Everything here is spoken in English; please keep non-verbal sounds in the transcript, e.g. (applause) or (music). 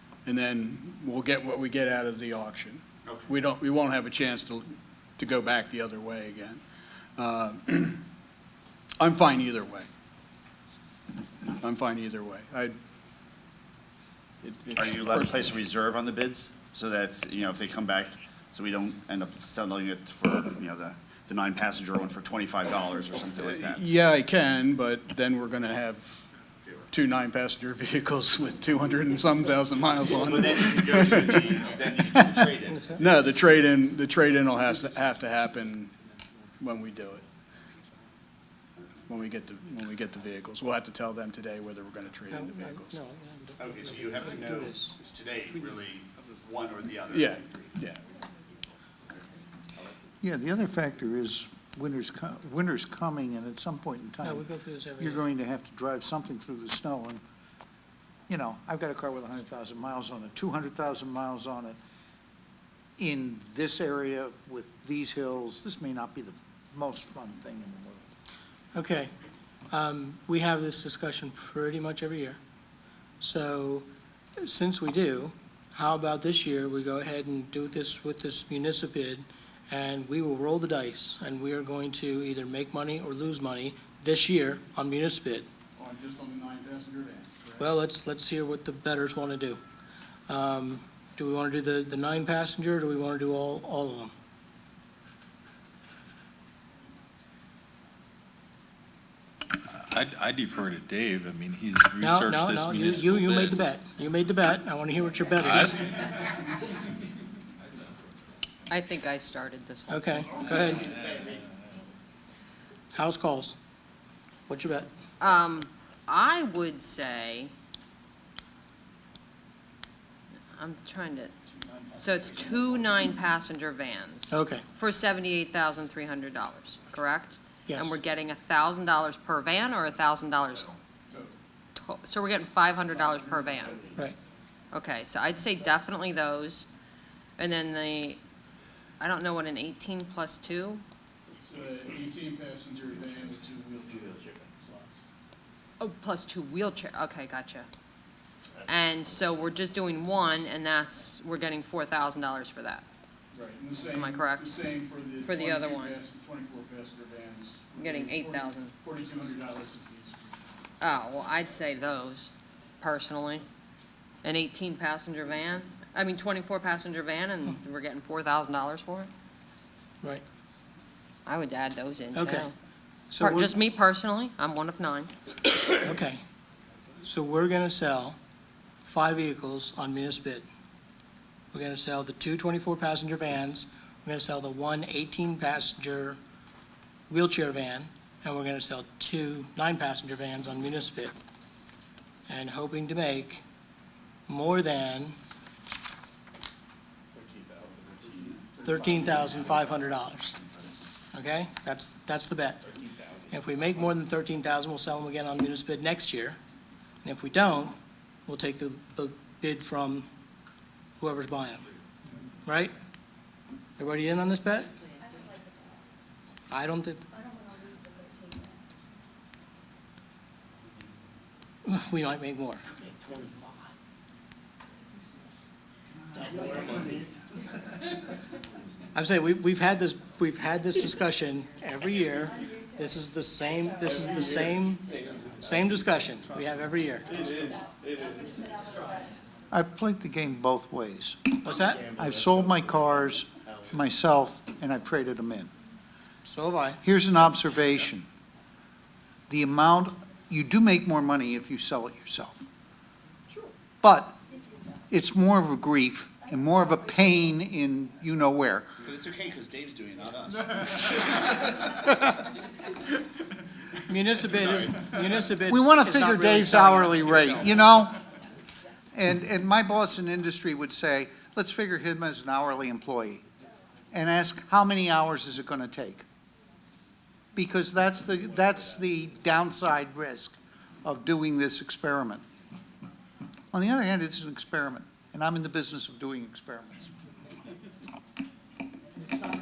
And then we'll get what we get out of the auction. We don't, we won't have a chance to, to go back the other way again. Uh, (clears throat) I'm fine either way. I'm fine either way. I. it- it's Are you allowed to personal. place a reserve on the bids so that, you know, if they come back, so we don't end up selling it for, you know, the, the nine-passenger one for twenty-five dollars or something like that? Yeah, I can, but then we're going to have two nine-passenger (laughs) vehicles with 200 and some thousand miles on them. But then if you go to the, then you can trade it. No, the trade-in, the trade-in will have, to- have to happen when we do it. When we get the, when we get the vehicles. We'll have to tell them today whether we're gonna trade No, in the no, vehicles. no. Okay, so you have to know today, really, one or the other. Yeah, yeah. Yeah, the other factor is winter's, co- winter's coming, and at some point in No, we time, go through this every you're year. going to have to drive something through the snow, and, you know, I've got a car with 100,000 miles on it, 200,000 miles on it. In this area with these hills, this may not be the most fun thing in the world. Okay, um, we have this discussion pretty much every year. So, since we do, how about this year, we go ahead and do this with this municipal bid, and we will roll the dice, and we are going to either make money or lose money this year on municipal bid. On, just on the nine-passenger van? Well, let's, let's hear what the betters want to do. Um, Do we want to do the, the nine passenger, or do we want to do all, all of them? I I defer to Dave. I mean, he's No, researched no, this no, you, you you municipal made the bid. bet. You made the bet. I want to hear what your bet I- is. I think I started this one. Okay, go ahead. House calls. What's your bet? Um, I would say, I'm trying to, so it's two nine-passenger vans Okay, for seventy-eight thousand three hundred dollars, correct? yes. And we're getting a thousand dollars per van or a thousand dollars? So we're getting five hundred dollars per van? Right. Okay, so I'd say definitely those. And then the, I don't know what an eighteen plus two? It's a eighteen-passenger van with two wheelchair slots. Oh, plus two wheelchair, okay, gotcha. And so we're just doing one, and that's, we're getting four thousand dollars for that. Right, and the same. Am I correct? The same for the. For the other one. Twenty-four passenger vans. I'm getting 8,000. Forty-two hundred dollars apiece. Oh, well, I'd say those, personally. An eighteen passenger van, I mean twenty-four passenger van, and we're getting four thousand dollars for it? Hmm. Right. I would add those in too. Okay. So Per- we're, Just me personally, I'm one of nine. okay. So we're going to sell five vehicles on municipal bid. We're going to sell the two 24-passenger vans, we're going to sell the one 18-passenger wheelchair van, and we're going to sell two nine-passenger vans on municipal bid. And hoping to make more than $13,500. Okay? That's, that's the bet. If we make more than 13,000, we'll sell them again on municipal bid next year. And if we don't, we'll take the, the bid from whoever's buying them. Right? Everybody in on this bet? I don't think. We might make more. I'm saying, we, we've had this, we've had this discussion every year. This is the same, this is the same, same discussion we have every year. I've played the game both ways. What's that? I've sold my cars myself, and I traded them in. So have I. Here's an observation. The amount, you do make more money if you sell it yourself. But it's more of a grief and more of a pain in you-know-where. But it's okay, because Dave's doing it, not us. Municipal bid is, municipal bid We want to is not figure really Dave's selling it hourly rate, yourself. you know? And, and my boss in industry would say, let's figure him as an hourly employee and ask, how many hours is it going to take? Because that's the, that's the downside risk of doing this experiment. On the other hand, it's an experiment, and I'm in the business of doing experiments.